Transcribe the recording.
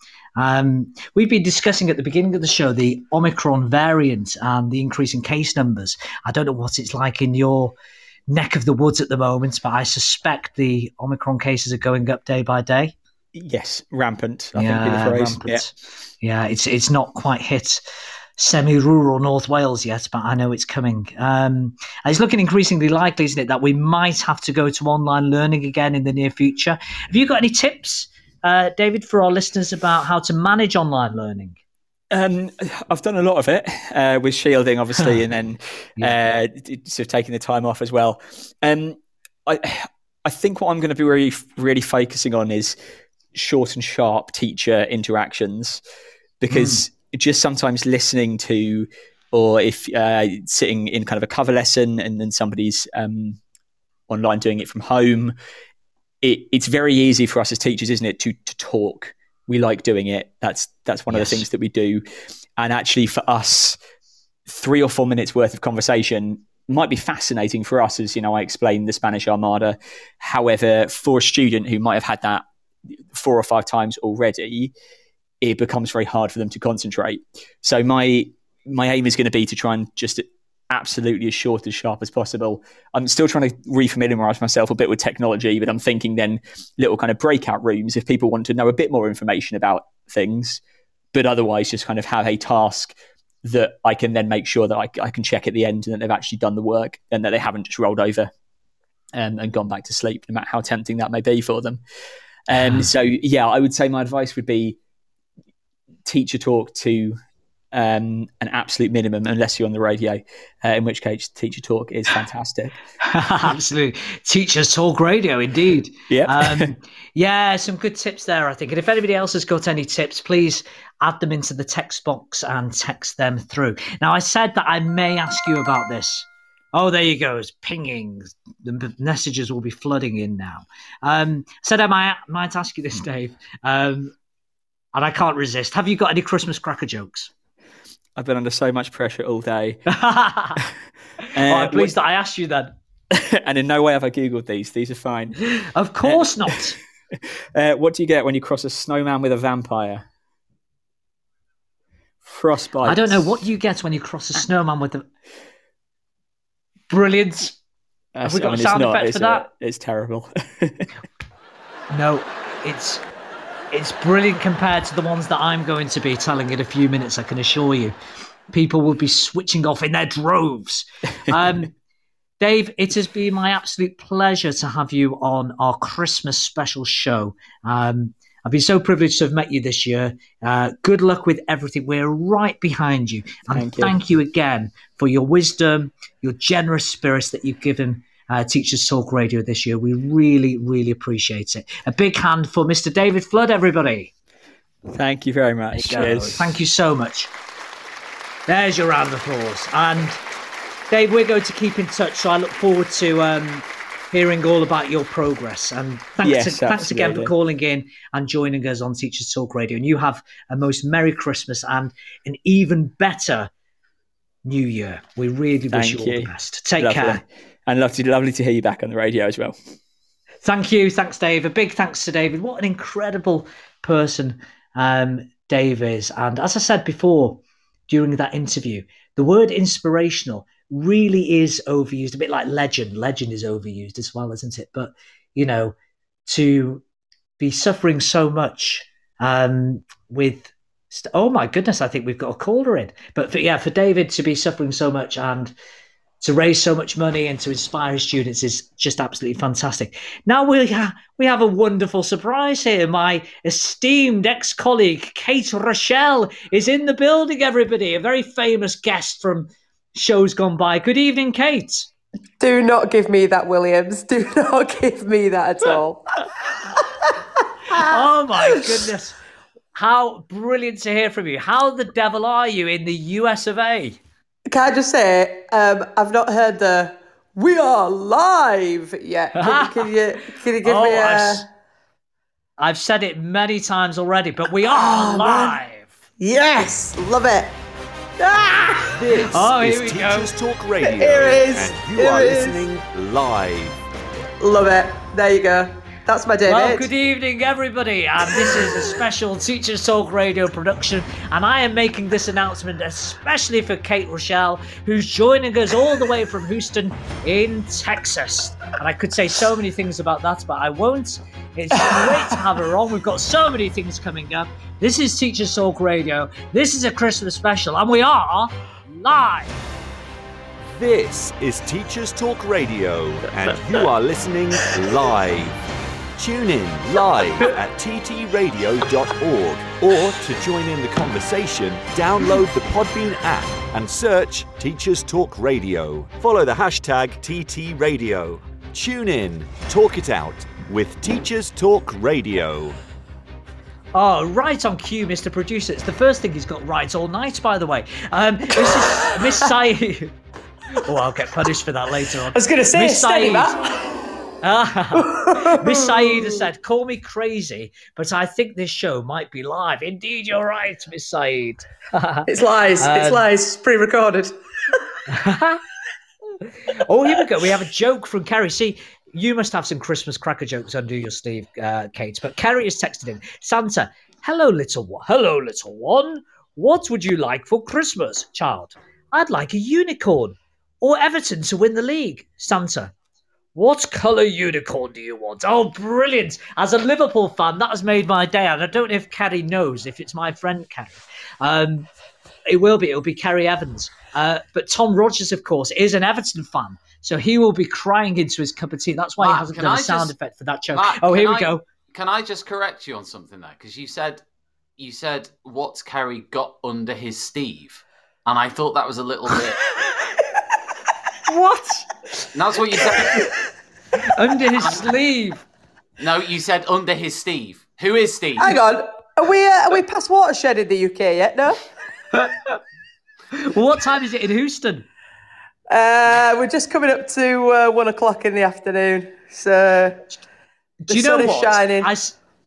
Um, we've been discussing at the beginning of the show the Omicron variant and the increase in case numbers. I don't know what it's like in your neck of the woods at the moment, but I suspect the Omicron cases are going up day by day. Yes, rampant. I yeah, rampant. Yeah. yeah, it's it's not quite hit semi-rural North Wales yet, but I know it's coming. Um, it's looking increasingly likely, isn't it, that we might have to go to online learning again in the near future. Have you got any tips uh, David, for our listeners about how to manage online learning? Um, I've done a lot of it uh, with shielding, obviously, and then yeah. uh, sort of taking the time off as well. Um, I, I think what I'm going to be really, really focusing on is short and sharp teacher interactions, because mm. just sometimes listening to, or if uh, sitting in kind of a cover lesson and then somebody's um, online doing it from home, it, it's very easy for us as teachers, isn't it, to to talk. We like doing it. That's that's one yes. of the things that we do. And actually, for us, three or four minutes worth of conversation might be fascinating for us, as you know, I explained the Spanish Armada. However, for a student who might have had that four or five times already, it becomes very hard for them to concentrate. So my my aim is going to be to try and just absolutely as short as sharp as possible. I'm still trying to refamiliarize myself a bit with technology, but I'm thinking then little kind of breakout rooms if people want to know a bit more information about things, but otherwise just kind of have a task that I can then make sure that I, I can check at the end and that they've actually done the work and that they haven't just rolled over and, and gone back to sleep, no matter how tempting that may be for them. Um, so yeah, I would say my advice would be teacher talk to um, an absolute minimum unless you're on the radio, uh, in which case teacher talk is fantastic. Absolutely. Teachers talk radio, indeed. Yeah. um, yeah, some good tips there, I think. And if anybody else has got any tips, please add them into the text box and text them through. Now, I said that I may ask you about this. Oh, there you go. It's pinging. The messages will be flooding in now. Um, said I might, might ask you this, Dave. Um, and I can't resist. Have you got any Christmas cracker jokes? I've been under so much pressure all day. uh, I'm pleased that I asked you that. and in no way have I Googled these. These are fine. Of course uh, not. Uh, what do you get when you cross a snowman with a vampire? Frostbite. I don't know what you get when you cross a snowman with a. Brilliant. Have we got I mean, a sound not, effect for that? it's terrible. no, it's it's brilliant compared to the ones that I'm going to be telling in a few minutes, I can assure you. People will be switching off in their droves. Um, Dave, it has been my absolute pleasure to have you on our Christmas special show. Um, I've been so privileged to have met you this year. Uh, good luck with everything. We're right behind you. And thank you. thank you again for your wisdom, your generous spirits that you've given uh, Teachers Talk Radio this year. We really, really appreciate it. A big hand for Mr. David Flood, everybody. Thank you very much. You Thank you so much. There's your round of applause. And Dave, we're going to keep in touch. So I look forward to um, hearing all about your progress. And thanks, yes, to, thanks again for calling in and joining us on Teachers Talk Radio. And you have a most Merry Christmas and an even better New Year. We really wish you all the best. Take Lovely. care. and lovely, lovely to hear you back on the radio as well. Thank you. Thanks, Dave. A big thanks to David. What an incredible person um, Dave is. And as I said before during that interview, the word inspirational really is overused, a bit like legend. Legend is overused as well, isn't it? But, you know, to be suffering so much um, with, st- oh my goodness, I think we've got a caller in. But for, yeah, for David to be suffering so much and to raise so much money and to inspire students is just absolutely fantastic. Now we ha- we have a wonderful surprise here. My esteemed ex-colleague Kate Rochelle is in the building. Everybody, a very famous guest from shows gone by. Good evening, Kate. Do not give me that, Williams. Do not give me that at all. oh my goodness. How brilliant to hear from you. How the devil are you in the US of A? Can I just say, um, I've not heard the "We are live" yet. Can, can you can you give oh, me a? I've, I've, said it many times already, but we are oh, live. Man. Yes, love it. Ah! This oh, is we Teachers go. Talk Radio, here it is. and you here are listening live. Love it. There you go. That's my David. Well, good evening, everybody, and this is a special Teachers Talk Radio production, and I am making this announcement especially for Kate Rochelle, who's joining us all the way from Houston in Texas. And I could say so many things about that, but I won't. It's great to have her on. We've got so many things coming up. This is Teachers Talk Radio. This is a Christmas special, and we are live. This is Teachers Talk Radio, and you are listening live. Tune in live at ttradio.org or to join in the conversation, download the Podbean app and search Teachers Talk Radio. Follow the hashtag TTRadio. Tune in, talk it out with Teachers Talk Radio. Oh, right on cue, Mr. Producer. It's the first thing he's got right all night, by the way. Um, this is Miss Saeed. Oh, I'll get punished for that later on. I was going to say, Miss steady, Saeed. Ah, Miss Saeed has said, "Call me crazy, but I think this show might be live." Indeed, you're right, Miss Saeed. It's lies. it's Um, lies. It's pre-recorded. oh, here we go. We have a joke from Kerry. See, you must have some Christmas cracker jokes under your sleeve, uh, Kate. But Kerry has texted in Santa, hello, little one. Hello, little one. What would you like for Christmas, child? I'd like a unicorn or Everton to win the league. Santa, what colour unicorn do you want? Oh, brilliant. As a Liverpool fan, that has made my day. And I don't know if Kerry knows, if it's my friend Kerry. Um, it will be. It'll be Kerry Evans. Uh, but Tom Rogers, of course, is an Everton fan. So he will be crying into his cup of tea. That's why he hasn't can done a I sound just- effect for that joke. Matt, oh, here can we I- go. Can I just correct you on something there? Because you said you said what's Kerry got under his Steve, and I thought that was a little bit. What? That's what you said. Under his sleeve. No, you said under his Steve. Who is Steve? Hang on. Are we uh, are we past watershed in the UK yet? No. Well, what time is it in Houston? Uh, we're just coming up to uh, one o'clock in the afternoon. So Do you know sun is what? shining.